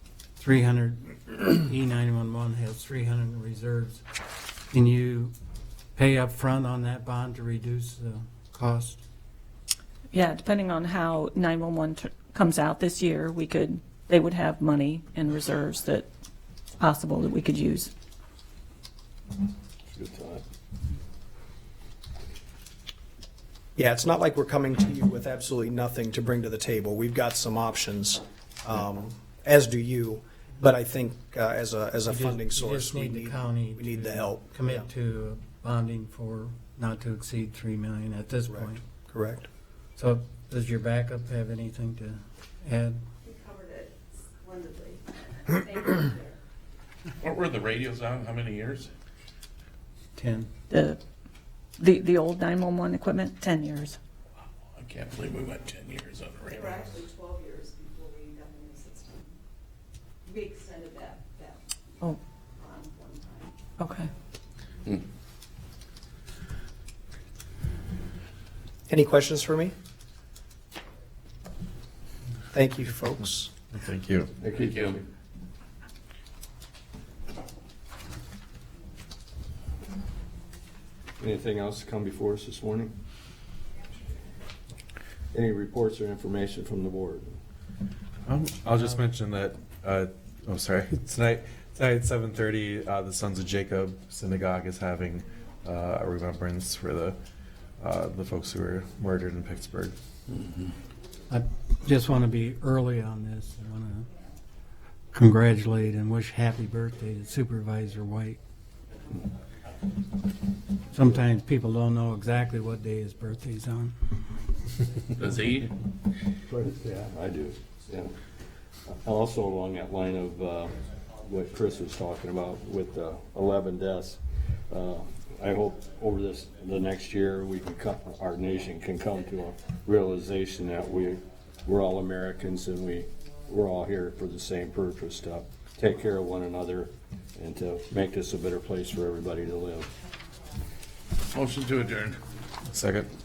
three hundred, E nine-one-one has three hundred in reserves. Can you pay up front on that bond to reduce the cost? Yeah, depending on how 911 tr- comes out this year, we could, they would have money in reserves that it's possible that we could use. Good thought. Yeah, it's not like we're coming to you with absolutely nothing to bring to the table. We've got some options, um, as do you. But I think, uh, as a, as a You just- funding you just source, we need the need, county we need to the help. Yeah, Commit to bonding for not to exceed three million at this Correct. point. Correct. So does your backup have anything to add? You covered it splendidly. Thank you. sir. What were the radios on? How many years? Ten? The, the, the old 911 equipment, 10 years. I can't believe we went ten years on a They radio. were actually 12 years before we got in the system. We extended that, that Oh, on one time. okay. Any questions for me? Thank you, folks. Thank you. Thank you. Anything else to come before us this morning? Any reports or information from the board? Um, I'll just mention that. Uh, oh, sorry. Tonight, tonight at seven thirty, uh, the Sons of Jacob Synagogue is having uh, a remembrance for the uh, the folks who were murdered in Pittsburgh. I just want to be early on this. I want to congratulate and wish happy birthday to Supervisor White. Sometimes people don't know exactly what day his birthday's on. Does he? Yeah, I do, yeah. Also along that line of uh, what Chris was talking about with the 11 deaths, uh, I hope over this, the next year, we can come, our nation can come to a realization that we, we're all Americans and we, we're all here for the same purpose, to take care of one another and to make this a better place for everybody to live. Motion to adjourn. Second.